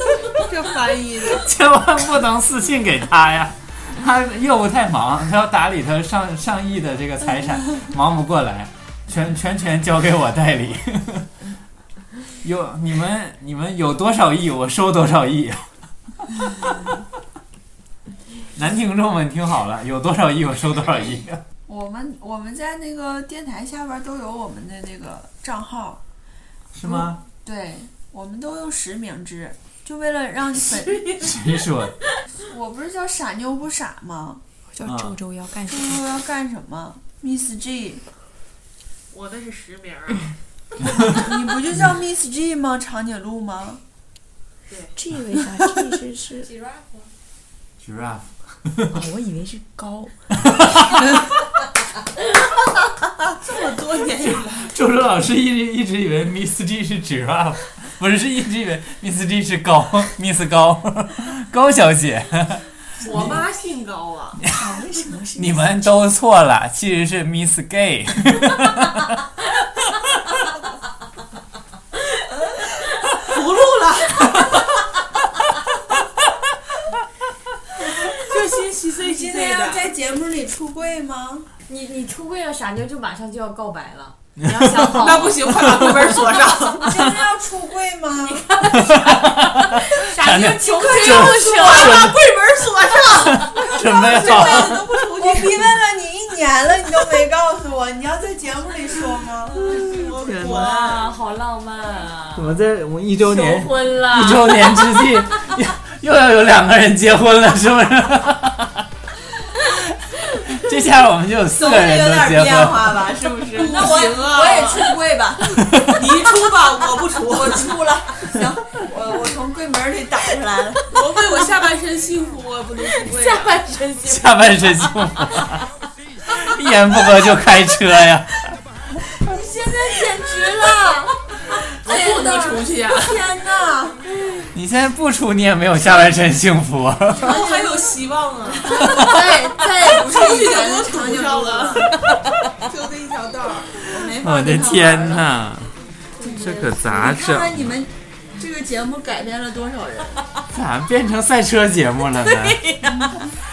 这翻译的， 千万不能私信给他呀。他业务太忙，他要打理他上上亿的这个财产，忙不过来，全全权交给我代理。 有你们你们有多少亿，我收多少亿。 男听众们听好了，有多少亿我收多少亿。我们我们在那个电台下边都有我们的那个账号， 是吗？对我们都用实名制，就为了让粉，谁说的？我不是叫傻妞不傻吗？叫周周要干什就么？说要干什么， Miss G，我那是实名儿，啊你不就叫 Miss G 吗？长颈鹿吗？啊 G 为啥？G 是是 giraffe giraffe 啊，我以为是高。这么多年以来，周周老师一直一直以为 Miss G 是 giraffe，不是，是一直以为 Miss G 是高 Miss 高 高小姐，我妈姓高啊，啊，为什么是你们都错了，其实是 Miss Gay。不录了。就新稀碎稀今碎天要的，在节目里出柜吗？你你出柜了，傻妞就马上就要告 白了，你要想好。那不行，快把快门锁上。 今天要出柜 吗？傻妞穷追准不舍， 把柜门锁上。准备好了，我都不出去，我逼问了你一年了，你都没告诉我，你要在节目里说吗？我天哪哇，好浪漫啊！我们在我们一周求年婚了，一周年之 际，又又要有两个人结婚了， 是不是？这下我们就有四总个是人有都点结变婚，化吧，是不是？那不行啊我也出柜吧，你出吧，我不出。我出了，行，我我从柜门里打出来了。我为我下半身幸福，我也不能出柜下啊。半身心下半身幸福，一言不合就开车呀。现在简直了！我不能出去呀、啊，天 哪，你现在不出，你也没有下半身幸福。我还有希望啊！再再也不是以前的堵长颈上鹿了了，，就这一条道儿。没法我的跟他玩天了！哪，这可咋你看整？看你们这个节目改变了多少人？咋变成赛车节目了呢？